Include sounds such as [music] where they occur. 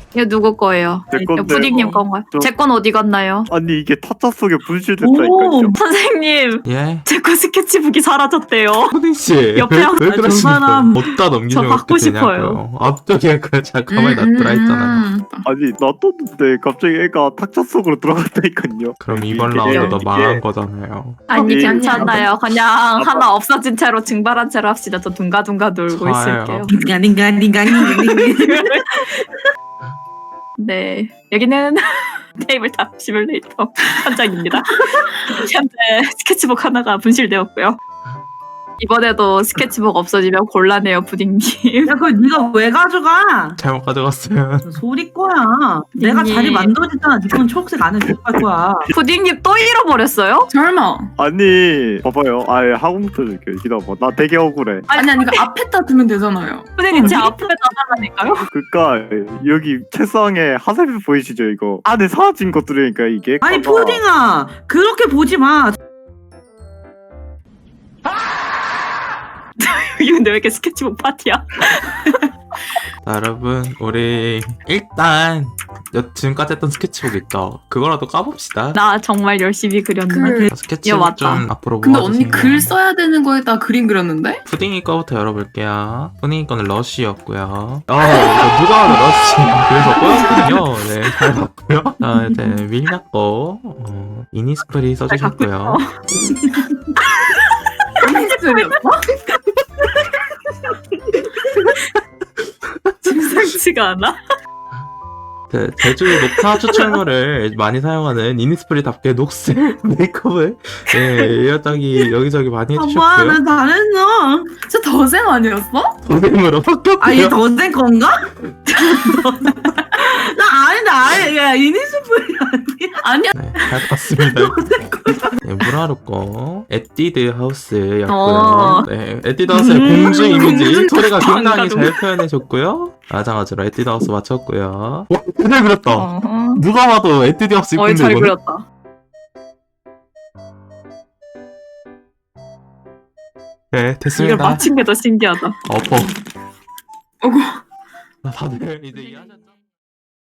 이거 누구 거예요? 제 이거 건데. 푸딩님 건가요? 저- 제 건 어디 갔나요? 아니 이게 타짜 속에 오! 분실됐다니까요. 선생님 예. 제 거 스케치북이 사라졌대요. 푸딩 씨. 옆에 왜, 그러시는 사람- 거예요? 어디다 넘기면 저 갖고 어떻게 되냐고요. 앞쪽에 그 잠깐만 놔두라 했잖아요. 음, 아니 놔뒀는데 갑자기 애가 탁자 속으로 들어갔다니까요. 그럼 이번 이게- 라운드도 이게- 망한 거잖아요. 아니 예. 괜찮아요. 그냥 아빠. 하나 없어진 채로 증발한 채로 합시다. 저 둥가둥가 놀고 좋아요. 있을게요. 링가 [laughs] 네 여기는 [laughs] 테이블 탑 시뮬레이터 현장입니다. [laughs] 현재 스케치북 하나가 분실되었고요. 이번에도 스케치북 없어지면 곤란해요, 부딩님. 야, 그걸 네가 왜 가져가? 잘못 가져갔어요. 저 소리 거야. 내가. 자리 만들어줬잖아. 네건 초록색 안에 들어갈 거야. 부딩님 또 잃어버렸어요? 설마. 아니 봐봐요. 아예 학원부터 줄게. 기다려봐. 나 되게 억울해. 아니, 아니, 그 앞에다 두면 되잖아요. 부딩님 제 앞에 놔달라니까요? 그니까 여기 책상에 하살표 보이시죠 이거 안에 사라진 것들이니까 이게 아니 봐봐. 푸딩아 그렇게 보지 마. 근데 왜 이렇게 스케치북 파티야? 자, 여러분 우리 일단 여- 지금까지 했던 스케치북 있죠? 그거라도 까봅시다. 나 정말 열심히 그렸는데. 그, 스케치북 야, 맞다. 좀 앞으로 근데. 언니 글 써야 되는 거에다 그림 그렸는데? 푸딩이 거부터 열어볼게요. 푸딩이 거는 러쉬였고요. 어, 이거 누가 봐도 러쉬. 그래서 꼬였거든요. 네, 잘 봤고요. 자, 이제 밀냐 거, 어, 이니스프리 써주셨고요. 그림이었어? [laughs] 심상치가 않아? 네, 제주 녹화 추출물을 많이 사용하는 이니스프리답게 녹색 메이크업을 네, 이어저기 여기저기 많이 아빠 해주셨고요. 나 잘했어. 진짜 더생 아니었어? 도색으로 아 바뀌었고요. 더센 건가? [laughs] 나나 아니 야 이니스프리 아니야. 네, 잘 봤습니다. [laughs] 네, 무라루 거 에뛰드 하우스였고요. 어. 네, 에뛰드 하우스의 음, 공주 이미지 공주 소리가 굉장히 반가동. 잘 표현해줬고요. 마찬가지로 에뛰드 하우스 맞췄고요. 와, 잘 그렸다. 어허. 누가 봐도 에뛰드 하우스 어이 이쁜데 잘 이거는? 그렸다. 네, 이걸 됐습니다. 맞힌 게 더 신기하다. 어퍼. 어구. 자, 다들 이제 이해하셨죠?